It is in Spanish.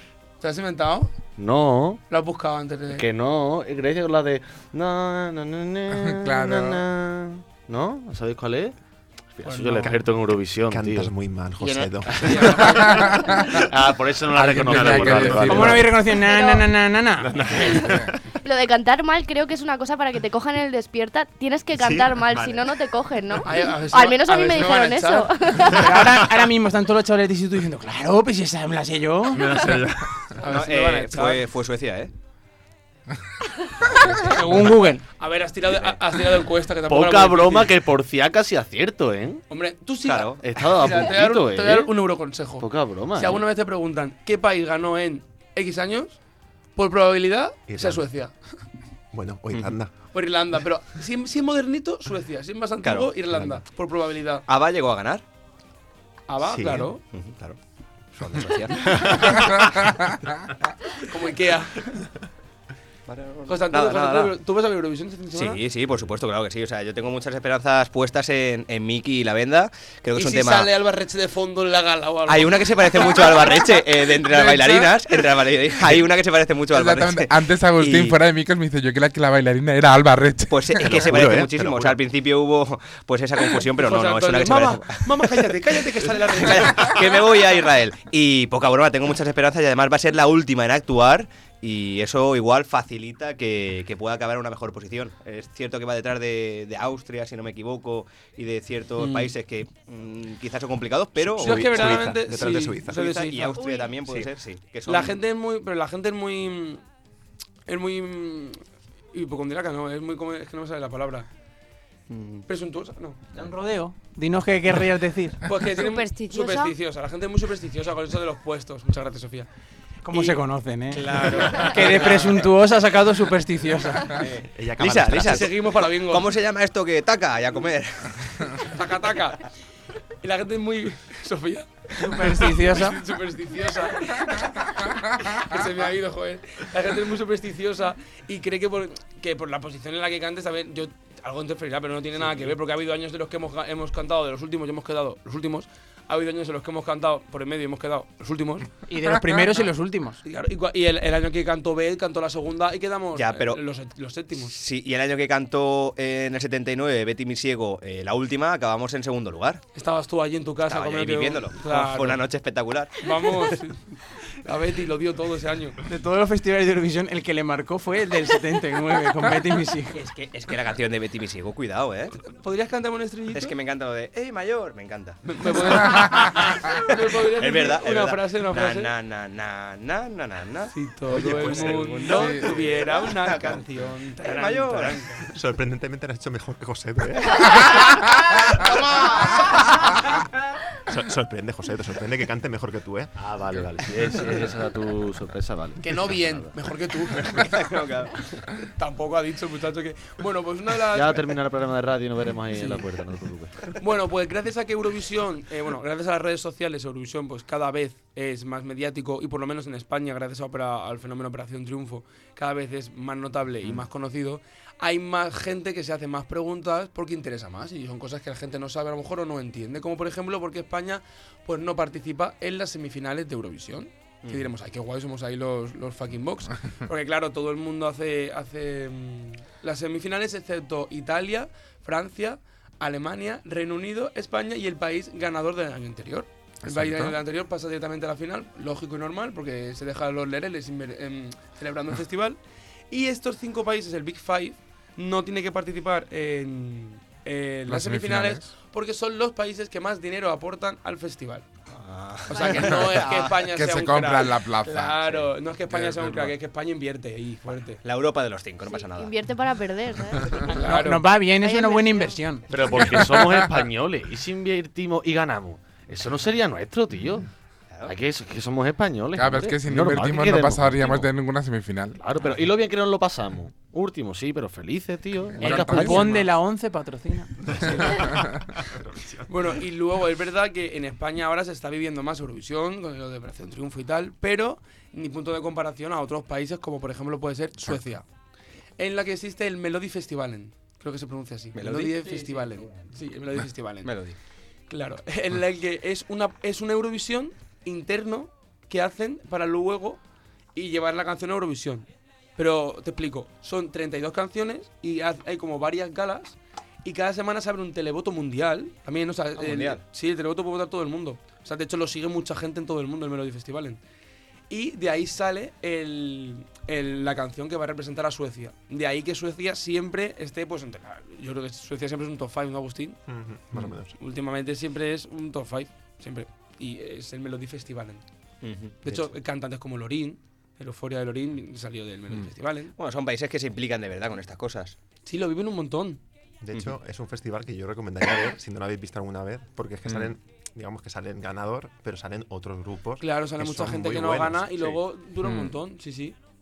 ¿Te has inventado? No. Lo has buscado antes de. Que no. es Grecia con la de. Na, na, na, na, Claro. na, na. ¿No? ¿Sabéis cuál es? Hostia, Pues soy yo el no. experto en Eurovisión, Cantas tío. muy mal, Yo Josedo. ah, por eso no la Alguien reconozco. tenía que vale, vale, decirlo. ¿Cómo no habéis vale. reconocido? Na, na, na, na, na, na. Lo de cantar mal creo que es una cosa para que te cojan en el despierta. Tienes que cantar mal, vale. si no, no te cogen, ¿no? Ay, a ver si o al no- menos a a mí ver me si no van dijeron a eso. Pero ahora, ahora mismo están todos los chavales de instituto diciendo, claro, pues esa me la sé yo. Me la sé yo. Ah, A ver No, si me van a eh, echar. fue, fue Suecia, ¿eh? Según Google. A ver, has tirado, has tirado encuesta que tampoco. Poca broma que por si casi acierto, ¿eh? Hombre, tú sí. Claro. He estado a te voy a dar un- puntito, te voy a dar ¿eh? un euroconsejo. Poca broma, Si ¿eh? alguna vez te preguntan qué país ganó en X años, por probabilidad, sea Irlanda. Suecia. Bueno, o Irlanda. O Irlanda, pero si, es- si es modernito, Suecia. Si es más Claro. antiguo, Irlanda, por probabilidad. ¿Ava llegó a ganar? Ava, Sí. claro. Ujú, Claro. Son de Suecia. Como Ikea. José Nada, Antonio, José nada, Antonio, nada. ¿tú vas a ver Eurovisión este fin de semana? Sí, sí, por supuesto, claro que sí. O sea, yo tengo muchas esperanzas puestas en, en Miki y la venda. Creo que ¿Y es un si tema. sale Albarreche de fondo en la gala o algo? Hay una que se parece mucho a Albarreche, eh, de entre las De hecho. bailarinas. Entre las bailarinas hay una que se parece mucho a Albarreche. Exactamente. Antes Agustín Y- fuera de micros me dice yo que la, que la bailarina era Alba Reche. Pues es que se parece muchísimo. O sea, al principio hubo pues esa confusión, pero no, José no, es una Antonio, que se parece. Mamá, mamá, cállate, cállate que sale la reina. que me voy a Israel. Y poca broma, tengo muchas esperanzas y además va a ser la última en actuar. Y eso igual facilita que, que pueda acabar en una mejor posición. Es cierto que va detrás de, de Austria, si no me equivoco, y de ciertos Mm. países que mm, quizás son complicados, pero. Yo es que verdaderamente. detrás de Suiza. soy de Y Suiza. Austria también puede ser, sí. que son- La gente es muy. Pero la gente es muy. mm, Es muy. mm, Hipocondriaca, no, es muy. como- Es que no me sale la palabra. Presuntuosa, no. Un rodeo. Dinos qué querrías decir. Pues que tienen- Supersticiosa. supersticiosa. La gente es muy supersticiosa con eso de los puestos. Muchas gracias, Sofía. ¿Cómo Y- se conocen, eh? Claro. Que de presuntuosa ha sacado supersticiosa. Eh, Ella acaba Lisa, las Lisa, frases. Seguimos para bingo. ¿Cómo se llama esto que taca y a comer? Taca, taca. Y la gente es muy. Sofía. Supersticiosa. supersticiosa. que se me ha ido, joder. La gente es muy supersticiosa y cree que por, que por la posición en la que cantes, a ver, yo. Algo interferirá, pero no tiene nada que ver, porque ha habido años de los que hemos, ga- hemos cantado, de los últimos, y hemos quedado los últimos. Ha habido años de los que hemos cantado por en medio y hemos quedado los últimos. Y de los primeros y los últimos. Y, claro, y cua- y el, el año que cantó Beth, cantó la segunda y quedamos Ya, eh, pero- los, los séptimos. Sí, y el año que cantó eh, en el 79 Betty Misiego, eh, la última, acabamos en segundo lugar. Estabas tú allí en tu casa Estaba yo ahí comiéndote un- viviéndolo. Claro. Fue una noche espectacular. Vamos. A Betty lo dio todo ese año. De todos los festivales de Eurovisión, el que le marcó fue el del 79, con Betty Missy. Es que, es que la canción de Betty Misiego, cuidado, ¿eh? ¿Podrías cantarme una estrellita? Es que me encanta lo de ¡Ey, mayor! Me encanta. ¿Me podrías- me podrías es decir verdad, es una verdad. frase, una Na, frase? Na, na, na, na, na, na, na. Si todo pues, el el mundo mundo- tuviera una canción. tarán, mayor. tarán. Sorprendentemente lo has hecho mejor que Josedo, ¿eh? Sor- sorprende, Josedo, sorprende que cante mejor que tú, ¿eh? Ah, vale, vale. Si es- si esa era tu sorpresa, vale. Que no bien, mejor que tú. Tampoco ha dicho el muchacho que. Bueno, pues una de las. Ya termina el programa de radio y nos veremos ahí en la puerta, no te preocupes. Bueno, pues gracias a que Eurovisión, eh, bueno, gracias a las redes sociales, Eurovisión pues cada vez es más mediático y por lo menos en España, gracias a opera- al fenómeno Operación Triunfo, cada vez es más notable y más conocido. Hay más gente que se hace más preguntas porque interesa más y son cosas que la gente no sabe a lo mejor o no entiende, como por ejemplo porque España pues no participa en las semifinales de Eurovisión. Que Mm. diremos, ay, qué guay somos ahí los, los fucking box. Porque claro, todo el mundo hace, hace mm, las semifinales excepto Italia, Francia, Alemania, Reino Unido, España y el país ganador del año anterior. El país del Exacto. año anterior pasa directamente a la final, lógico y normal, porque se dejan los lereles inver- em, celebrando el festival. Y estos cinco países, el Big Five, no tiene que participar en, en Las las semifinales, semifinales. porque son los países que más dinero aportan al festival. O sea que no es que España Que sea se un compra crack. en la plaza. Claro, no es que España Es sea un verdad. crack, es que España invierte ahí fuerte. La Europa de los cinco, no pasa nada. Invierte para perder, ¿eh? ¿sabes? No, Claro. nos va bien, es Vaya una buena inversión. Pero porque somos españoles y si invertimos y ganamos, eso no sería nuestro, tío. Hay que, es que somos españoles. Claro, pero es hombre. que si no Normal que invertimos no quedemos pasaríamos últimos. de ninguna semifinal. Claro, pero y lo bien que nos lo pasamos. Último, sí, pero felices, tío. El cupón de la 11 patrocina. Bueno, y luego es verdad que en España ahora se está viviendo más Eurovisión, con lo de Operación Triunfo y tal, pero ni punto de comparación a otros países como por ejemplo puede ser Suecia, en la que existe el Melody Festivalen. Creo que se pronuncia así. ¿Melody? Festivalen. Sí, el Melody Ah. Festivalen. Melody. Claro, en la que es una, es una Eurovisión interno que hacen para luego y llevar la canción a Eurovisión. Pero te explico, son 32 canciones y haz- hay como varias galas y cada semana se abre un televoto mundial. También, o sea, el- mundial. sí, el televoto puede votar todo el mundo. O sea, de hecho lo sigue mucha gente en todo el mundo el Melody Festival. Y de ahí sale el- el- la canción que va a representar a Suecia. De ahí que Suecia siempre esté, pues, entre- yo creo que Suecia siempre es un top 5, ¿no, Agustín? Ujú, más o menos. Últimamente siempre es un top 5, siempre. Y es el Melody Festival. De hecho, cantantes como Lorín, el Euforia de Lorín salió del Melody Festival. Bueno, son países que se implican de verdad con estas cosas. Sí, lo viven un montón. De hecho, es un festival que yo recomendaría ver si no lo habéis visto alguna vez, porque es que Mm. salen, digamos que salen ganador, pero salen otros grupos. Claro, sale que mucha son gente muy que no buenos. gana y Sí. luego dura un Mm. montón, sí, sí.